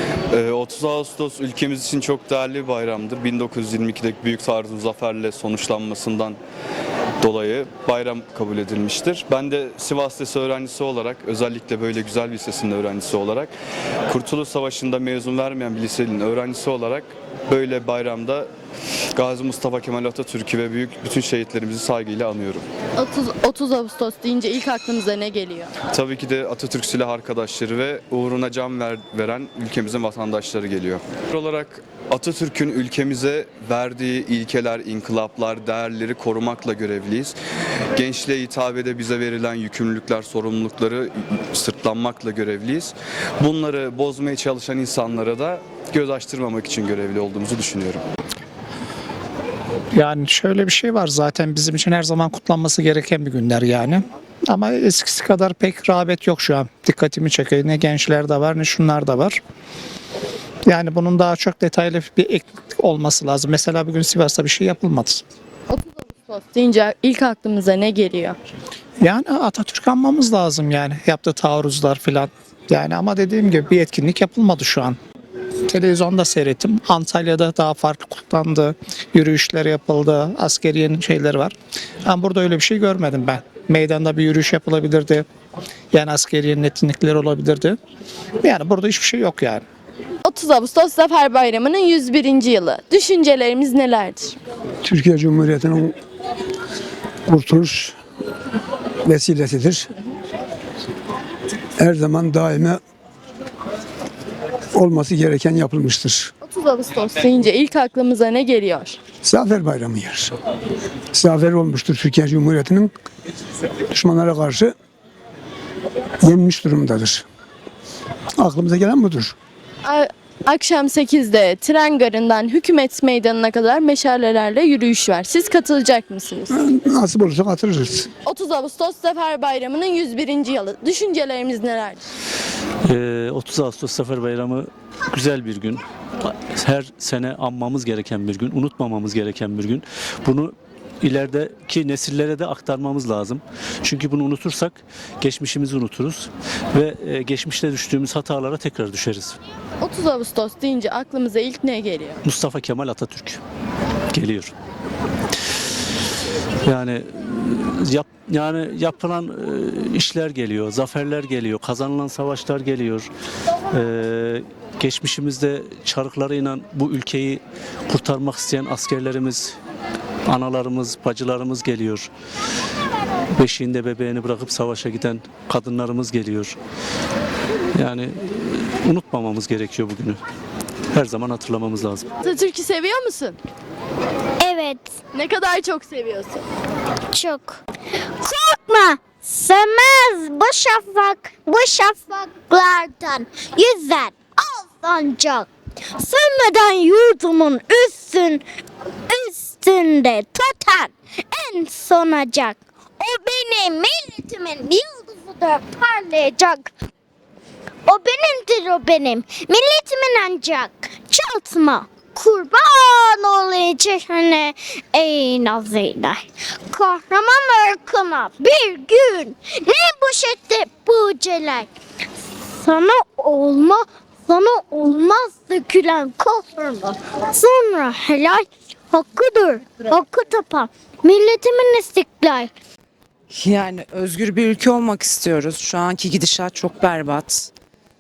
Ee, 30 Ağustos ülkemiz için çok değerli bir bayramdır. 1922'deki Büyük Taarruzun zaferle sonuçlanmasından dolayı bayram kabul edilmiştir. Ben de Sivas Lisesi öğrencisi olarak, özellikle böyle güzel bir lisesinin öğrencisi olarak, Kurtuluş Savaşı'nda mezun vermeyen bir lisenin öğrencisi olarak böyle bayramda Gazi Mustafa Kemal Atatürk'ü ve büyük bütün şehitlerimizi saygıyla anıyorum. 30, 30 Ağustos deyince ilk aklınıza ne geliyor? Tabii ki de Atatürk silah arkadaşları ve uğruna can ver- veren ülkemizin vatandaşları geliyor. olarak Atatürk'ün ülkemize verdiği ilkeler, inkılaplar, değerleri korumakla görevliyiz. Gençliğe hitabede bize verilen yükümlülükler, sorumlulukları sırtlanmakla görevliyiz. Bunları bozmaya çalışan insanlara da göz açtırmamak için görevli olduğumuzu düşünüyorum. Yani şöyle bir şey var zaten bizim için her zaman kutlanması gereken bir günler yani. Ama eskisi kadar pek rağbet yok şu an. Dikkatimi çekiyor. Ne gençler de var ne şunlar da var. Yani bunun daha çok detaylı bir eklilik olması lazım. Mesela bugün Sivas'ta bir şey yapılmadı. 30 Ağustos deyince ilk aklımıza ne geliyor? Yani Atatürk anmamız lazım yani. Yaptığı taarruzlar filan. Yani ama dediğim gibi bir etkinlik yapılmadı şu an. Televizyonda seyrettim. Antalya'da daha farklı kutlandı. Yürüyüşler yapıldı. Askeriyenin şeyleri var. Ama burada öyle bir şey görmedim ben. Meydanda bir yürüyüş yapılabilirdi. Yani askeriyenin etkinlikleri olabilirdi. Yani burada hiçbir şey yok yani. 30 Ağustos Zafer Bayramı'nın 101. yılı. Düşüncelerimiz nelerdir? Türkiye Cumhuriyeti'nin kurtuluş vesilesidir. Her zaman daime olması gereken yapılmıştır. 30 Ağustos deyince ilk aklımıza ne geliyor? Zafer Bayramı yer. Zafer olmuştur Türkiye Cumhuriyeti'nin düşmanlara karşı yenmiş durumdadır. Aklımıza gelen budur. A- Akşam 8'de tren garından hükümet meydanına kadar meşalelerle yürüyüş var. Siz katılacak mısınız? Nasip olursa katılırız. 30 Ağustos Zafer Bayramı'nın 101. yılı. Düşüncelerimiz nelerdir? Ee, 30 Ağustos Zafer Bayramı güzel bir gün. Her sene anmamız gereken bir gün, unutmamamız gereken bir gün. Bunu ilerideki nesillere de aktarmamız lazım. Çünkü bunu unutursak geçmişimizi unuturuz ve e, geçmişte düştüğümüz hatalara tekrar düşeriz. 30 Ağustos deyince aklımıza ilk ne geliyor? Mustafa Kemal Atatürk geliyor. Yani yap, yani yapılan e, işler geliyor, zaferler geliyor, kazanılan savaşlar geliyor. E, geçmişimizde çarıklarıyla bu ülkeyi kurtarmak isteyen askerlerimiz, analarımız, bacılarımız geliyor. Beşiğinde bebeğini bırakıp savaşa giden kadınlarımız geliyor. Yani unutmamamız gerekiyor bugünü. Her zaman hatırlamamız lazım. Atatürk'ü seviyor musun? Evet, Ne kadar çok seviyorsun? çok. Korkma, sönmez bu şafak, bu şafaklardan yüzer al sancak. Sönmeden yurdumun üstün, üstünde tutar en sonacak. O benim milletimin yıldızıdır parlayacak. O benimdir o benim. Milletimin ancak. Çaltma. Kurban olacak hani ey nazıyla. Kahraman ırkına bir gün ne boşetti bu celal. Sana olma sana olmaz dökülen kahraman. Sonra helal hakkıdır. Hakkı tapan milletimin istiklal. Yani özgür bir ülke olmak istiyoruz. Şu anki gidişat çok berbat.